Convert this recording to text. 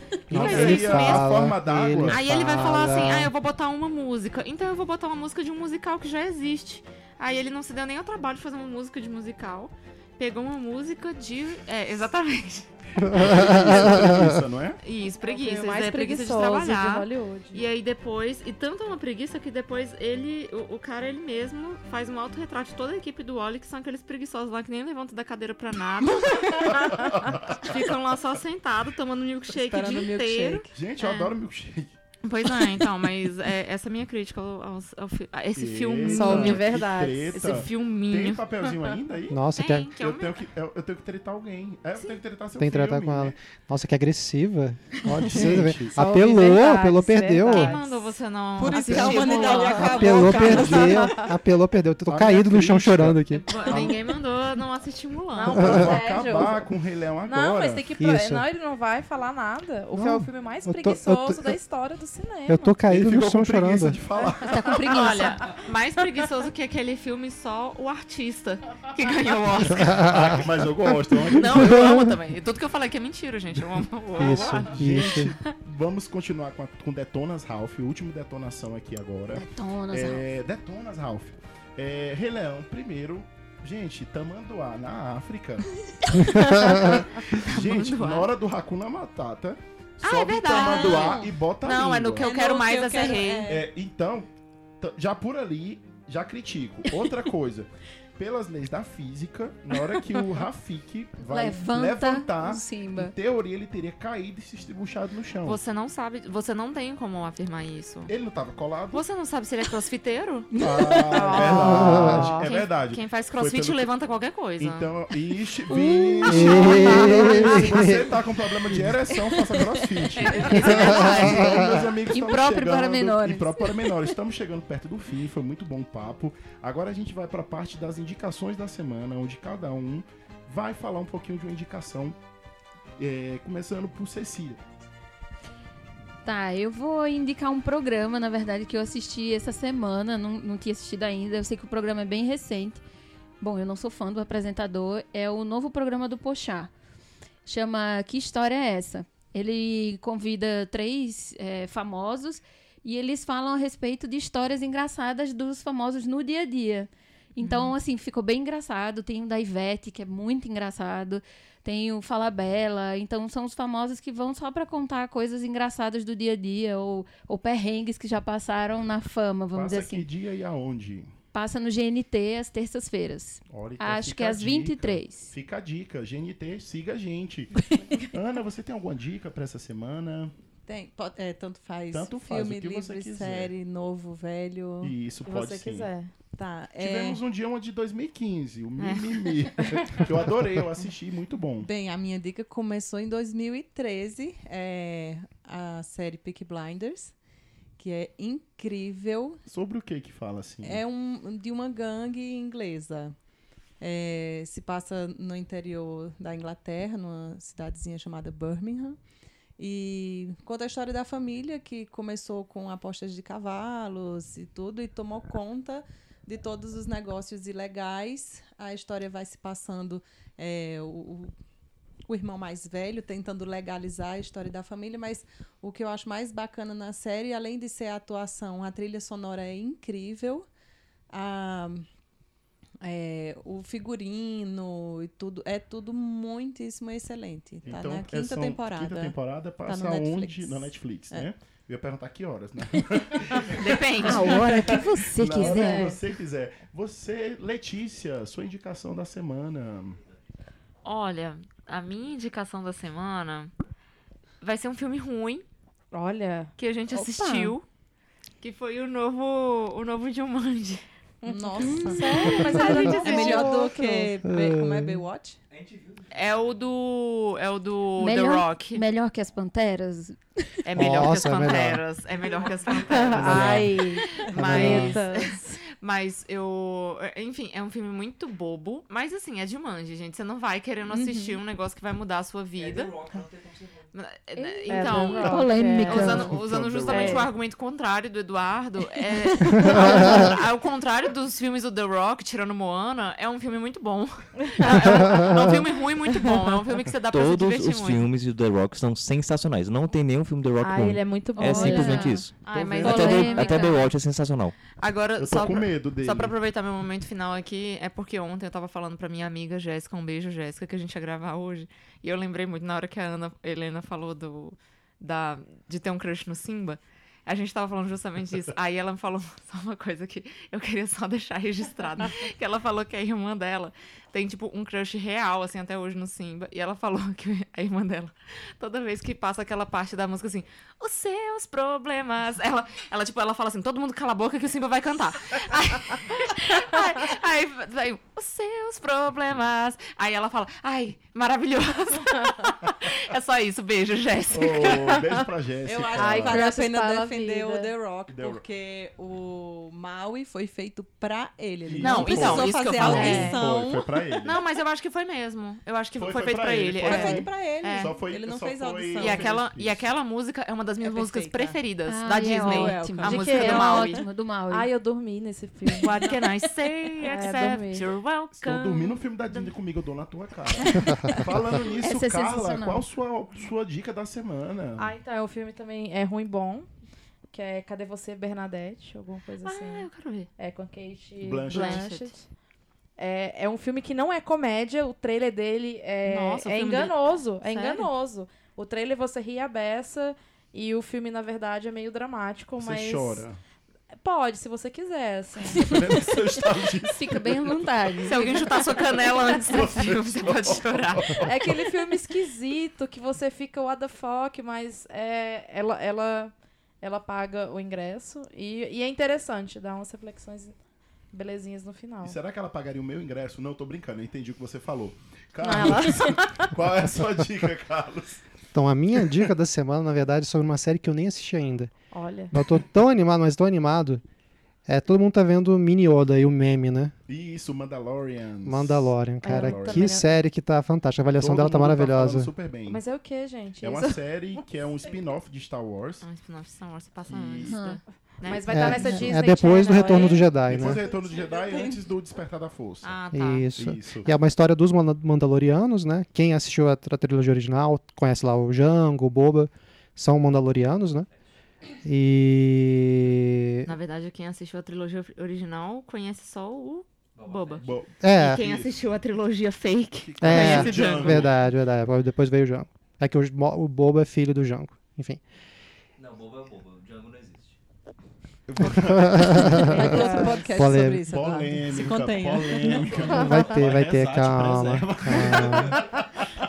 Nossa, Mas é ele isso fala, mesmo. Forma d'água. ele Aí ele vai falar assim, fala. ah, eu vou botar uma música. Então eu vou botar uma música de um musical que já existe. Aí ele não se deu nem ao trabalho de fazer uma música de musical. Pegou uma música de... É, exatamente. Isso, não é? Isso, Foi preguiça. o mais é preguiça de preguiçoso trabalhar. de Hollywood. E aí depois, e tanto é uma preguiça que depois ele, o, o cara ele mesmo faz um autorretrato de toda a equipe do Oli, que são aqueles preguiçosos lá que nem levantam da cadeira pra nada. Ficam lá só sentados, tomando milkshake o Esperando dia o inteiro. milkshake. Gente, eu adoro milkshake. Pois é, então, mas é, essa é a minha crítica ao, ao- ao fi- a esse Eita, filme. Só que minha verdade. treta. Esse Tem filminho. papelzinho ainda aí? Nossa, que, Tem, que é o Eu tenho melhor. que, eu, eu tenho que tretar alguém. É, eu tenho que tretar seu tem que tratar filme, com ela. né? Nossa, que agressiva. Pode Você ser. gente. é Só ouvi Apelou, verdades, apelou, perdeu. Quem verdades. mandou você não Por isso que a assistir humanidade Mulan? acabou. Apelou, cara. perdeu. Apelou, perdeu. Eu tô Olha caído a no chão crítica. chorando aqui. Ninguém mandou não assistir Mulan. Não, Eu vou Sérgio. acabar com o Rei Leão agora. Não, mas tem que. pro- Isso. Não, ele não vai falar nada. Não, O filme é o filme mais eu tô- eu tô- preguiçoso da eu- história do cinema. Eu tô Ele caído no ficou chão com preguiça chorando. de falar. Tá com preguiça. Olha, mais preguiçoso que aquele filme só o artista que ganhou o Oscar. Ah, mas eu gosto. é uma delícia. Não, eu amo também. Tudo que eu falei aqui é mentira, gente. Eu amo. Eu amo Isso, arte. isso. Vamos continuar com, a- com Detonas Ralph, o último detonação aqui agora. Detonas, Ralph. É, Detonas Ralph. É, Rei Leão, primeiro. Gente, tamanduá na África. gente, Tamanduá. na hora do Hakuna Matata, Ah, é sobe verdade. tamanduá e bota a Não, é no língua. que eu quero no mais eu é ser quero- rei. é. É, então, t- já por ali, já critico. Outra coisa, pelas leis da física, na hora que o Rafik vai Levanta levantar, o Simba. em teoria ele teria caído e se estribuchado no chão. Você não sabe, você não tem como afirmar isso. Ele não tava colado? Você não sabe se ele é crossfiteiro? Ah, Quem- verdade, é verdade. Quem faz crossfit pelo- levanta qualquer coisa. é. Então, ixi, vixe, se você tá com problema de ereção, faça crossfit. Isso é verdade. Então, meus amigos, estamos Impróprio para chegando- menores. Impróprio para menores. Estamos chegando perto do fim, foi muito bom o papo. Agora a gente vai para a parte das indicações da semana, onde cada um vai falar um pouquinho de uma indicação. É, começando por Cecília. Tá, eu vou indicar um programa, na verdade, que eu assisti essa semana, não, não tinha assistido ainda. Eu sei que o programa é bem recente. Bom, eu não sou fã do apresentador, é o novo programa do Pochá. Chama Que História é Essa? Ele convida três eh, famosos e eles falam a respeito de histórias engraçadas dos famosos no dia a dia. Então, assim, ficou bem engraçado. Tem o da Ivete, que é muito engraçado. Tem o Fala Bela. Então, são os famosos que vão só pra contar coisas engraçadas do dia a dia ou, ou perrengues que já passaram na fama, vamos Passa dizer assim. que dia e aonde? Passa no GNT às terças-feiras. Olha, então Acho fica que é a às dica. 23. Fica a dica, GNT, siga a gente. Ana, você tem alguma dica para essa semana? Tem, po- é, tanto faz. Tanto faz, Filme, o que livre, você quiser. série, novo, velho. E isso Se pode você sim. quiser. Tá. é, Tivemos um dia uma de 2015, o Mimimi. que eu adorei, eu assisti, muito bom. Bem, a minha dica começou em 2013, é, a série Peak Blinders, que é incrível. Sobre o que que fala assim? É um, de uma gangue inglesa. É, se passa no interior da Inglaterra, numa cidadezinha chamada Birmingham. E conta a história da família que começou com apostas de cavalos e tudo e tomou conta de todos os negócios ilegais. A história vai se passando é, o, o- o irmão mais velho tentando legalizar a história da família, mas o que eu acho mais bacana na série, além de ser a atuação, a trilha sonora é incrível. A- é, o figurino e tudo é tudo muitíssimo excelente. Tá na é, quinta são- temporada. Tá Quinta temporada passa no Netflix. É. onde? Na Netflix, né? Eu ia perguntar que horas, né? Depende. A hora que você Na hora quiser. que você quiser. Você, Letícia, sua indicação da semana. Olha, a minha indicação da semana vai ser um filme ruim Olha. que a gente assistiu, que foi o novo o novo Jumanji. Nossa, Sério, mas A é gente melhor- é assistiu melhor do outro. que Be- como é Baywatch? É o do é o do The Melhor- Rock. Melhor que as Panteras? É melhor Nossa, que é as melhor. panteras, é melhor que as panteras. Ai, Mas é. tretas. Mas eu. Enfim, é um filme muito bobo. Mas assim, é de manje, gente. Você não vai querendo Uhum. assistir um negócio que vai mudar a sua vida. É, Então. É, The Rock, polêmica. é. Usando, usando justamente É. o argumento contrário do Eduardo, é, ao, ao contrário dos filmes do The Rock, tirando Moana, é um filme muito bom. É um, é um filme ruim muito bom. É um filme que você dá pra se Todos divertir os muito. filmes do The Rock são sensacionais. Não tem nenhum filme do The Rock Ai, ruim. ele é muito bom. É simplesmente Olha. isso. Ai, mas Até The, né? Polêmica. até Baywatch é sensacional. agora, Eu tô só com pra, medo dele. Só pra aproveitar meu momento final aqui, é porque ontem eu tava falando pra minha amiga Jéssica, um beijo Jéssica, que a gente ia gravar hoje. E eu lembrei muito, na hora que a Ana Helena falou do, da, de ter um crush no Simba, a gente tava falando justamente isso. Aí ela me falou só uma coisa que eu queria só deixar registrado. Que ela falou que a é irmã dela tem, tipo, um crush real, assim, até hoje no Simba. E ela falou que a irmã dela, toda vez que passa aquela parte da música assim, os seus problemas. Ela, ela tipo, ela fala assim, todo mundo cala a boca que o Simba vai cantar. Aí, aí, aí, aí, os seus problemas. Aí ela fala, ai, maravilhoso. é só isso, beijo, Jéssica. Ô, Oh, beijo pra Jéssica. Eu acho Ai, que vale a Crianças pena para a defender vida. o The Rock, The Rock. porque o Maui foi feito pra ele. Ele Não, então, precisou isso que eu fazer falo. é. audição. Foi, foi pra ele. Não, mas eu acho que foi mesmo. Eu acho que Foi- foi foi, feito pra pra, ele, ele. foi. Foi é. feito pra ele. É. Só foi- ele não só fez foi- audição. E aquela, Feliz e aquela música é uma das minhas É músicas perfeita. preferidas da Ai, Disney. É ótimo. a De música quem? do É Maui. Ótimo, do Maui. Ai, eu dormi nesse filme. What can I say É, except dormi. you're Estão welcome? dormindo no filme da Disney comigo, eu dou na tua cara. Falando nisso, Essa é Carla, sensacional. qual sua, sua dica da semana? Ah, então, é um filme também é ruim bom, que é Cadê Você, Bernadette? Alguma coisa assim. Ah, eu quero ver. É com a Kate Blanchett. Blanchett. É, é um filme que não é comédia, o trailer dele é, Nossa, o é filme enganoso. É Sério? enganoso. O trailer você ri a beça e o filme, na verdade, é meio dramático, Você mas. chora. Pode, se você quiser, assim. Dependendo do seu estado de Fica bem à vontade. Se alguém chutar sua canela antes do filme, você pode chorar. É aquele filme esquisito que você fica what the fuck, mas é, ela, ela, ela paga o ingresso. E, e é interessante, dá umas reflexões belezinhas no final. E será que ela pagaria o meu ingresso? Não, eu tô brincando, eu entendi o que você falou. Não, Carlos, qual é a sua dica, Carlos? Então, a minha dica da semana, na verdade, é sobre uma série que eu nem assisti ainda. Olha. Eu tô tão animado, mas tão animado. É, todo mundo tá vendo Mini Oda e o meme, né? Isso, Mandalorian. Mandalorian, É, cara. Mandalorian. Que série que tá fantástica. A avaliação Todo dela tá mundo falando maravilhosa. super bem. Mas é o que, gente? É Isso- uma série que é um spin-off de Star Wars. Ah, spin-off de Star Wars, você passa Isso. antes, né? né? Mas É, vai estar nessa Disney. é depois do Channel, Retorno é? do Jedi, Depois né? do Retorno do Jedi, antes do Despertar da Força. Ah, tá. Isso. Isso. E é uma história dos Manda- Mandalorianos, né? Quem assistiu a, tr- a trilogia original conhece lá o Jango, o Boba, são Mandalorianos, né? E. Na verdade, quem assistiu a trilogia original conhece só o Boba. Bom, É, E quem Isso. assistiu a trilogia fake É. conhece o Django. verdade, verdade. Depois veio o Jango. É que o, Mo- o Boba é filho do Jango. Enfim. Não, boba é boba. O Django não existe. Vai ter outro podcast Polêmica. sobre isso, tá? Eduardo. Se polêmica, contenha. polêmica. Vai ter, É vai ter, Resgate, calma. calma.